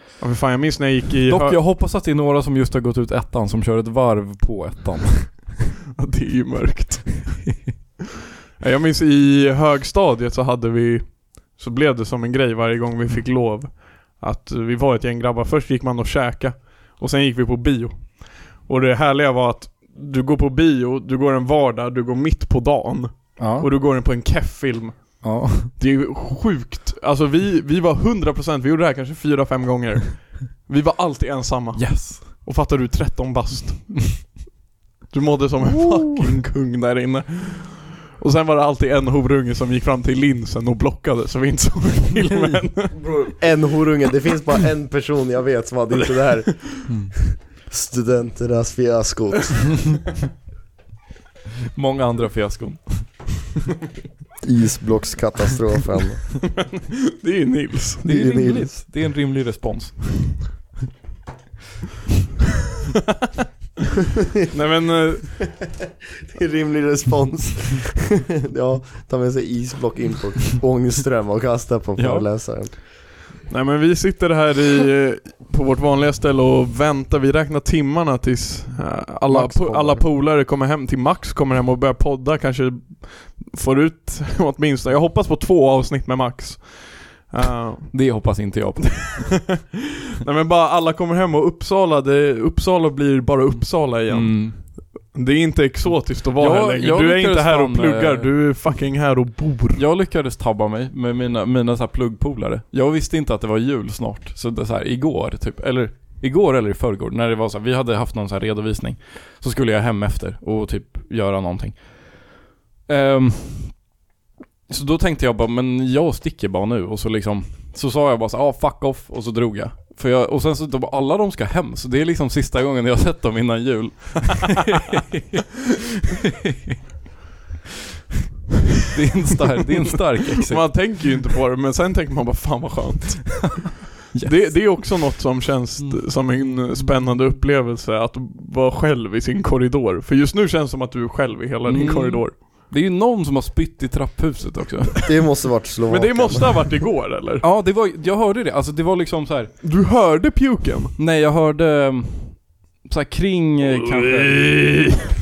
ja, för fan jag minns när jag gick i Dock hö- jag hoppas att det är några som just har gått ut ettan som kör ett varv på ettan. Ja, Det är ju mörkt. Ja, Jag minns i högstadiet så hade vi, så blev det som en grej varje gång vi fick lov. Att vi var ett gäng grabbar. Först gick man och käka och sen gick vi på bio. Och det härliga var att du går på bio, du går en vardag, du går mitt på dagen Ja. och du går den på en keffilm. ja. Det är ju sjukt. Alltså vi, vi var 100%, vi gjorde det här kanske 4-5 gånger. Vi var alltid ensamma. Yes. Och fattar du, 13 bast. Du mådde som en fucking kung där inne. Och sen var det alltid en horunge som gick fram till linsen och blockade så vi inte såg filmen. En horunge, det finns bara en person jag vet som hade inte det här Studenternas fiasko Många andra fiaskon. Isblockskatastrofen Det är ju Nils. Det är Det är rimligt. rimligt. Det är en rimlig respons. Nej men, eh, Det är Rimlig respons Ja, ta med sig isblock in på Ångström och kasta på Ja. föreläsaren nej men vi sitter här i, eh, på vårt vanliga ställe och väntar. Vi räknar timmarna tills eh, alla, Max po- kommer. alla polare kommer hem. Till Max kommer hem och börjar podda. Kanske får ut åtminstone, jag hoppas på två avsnitt med Max. Eh, Det hoppas inte jag på. Nej men bara alla kommer hem och Uppsala, det, Uppsala blir bara Uppsala igen. Mm. Det är inte exotiskt att vara Jag- här längre. jag Du är lyckades inte här och fan, pluggar, eh, du är fucking här och bor. Jag lyckades tabba mig med mina, mina så här pluggpolare. Jag visste inte att det var jul snart. Så det så här, igår typ, eller igår eller i förrgår, när det var så här, vi hade haft någon så här redovisning. Så skulle jag hem efter och typ göra någonting. Ehm, så då tänkte jag bara, men jag sticker bara nu och så liksom Så sa jag bara så ja ah, fuck off och så drog jag. För jag, och sen så de bara, alla de ska hem så det är liksom sista gången jag har sett dem innan jul. det är en stark, det är en stark exit. Man tänker ju inte på det, men sen tänker man bara fan vad skönt. Det, det är också något som känns Mm. som en spännande upplevelse, att vara själv i sin korridor. För just nu känns det som att du är själv i hela din Mm. korridor. Det är ju någon som har spytt i trapphuset också. Det måste varit Slovakien Men det måste ha varit igår eller? Ja, det var, jag hörde det. Alltså det var liksom så här. Du hörde puken? nej jag hörde mm, så här kring eh, kanske,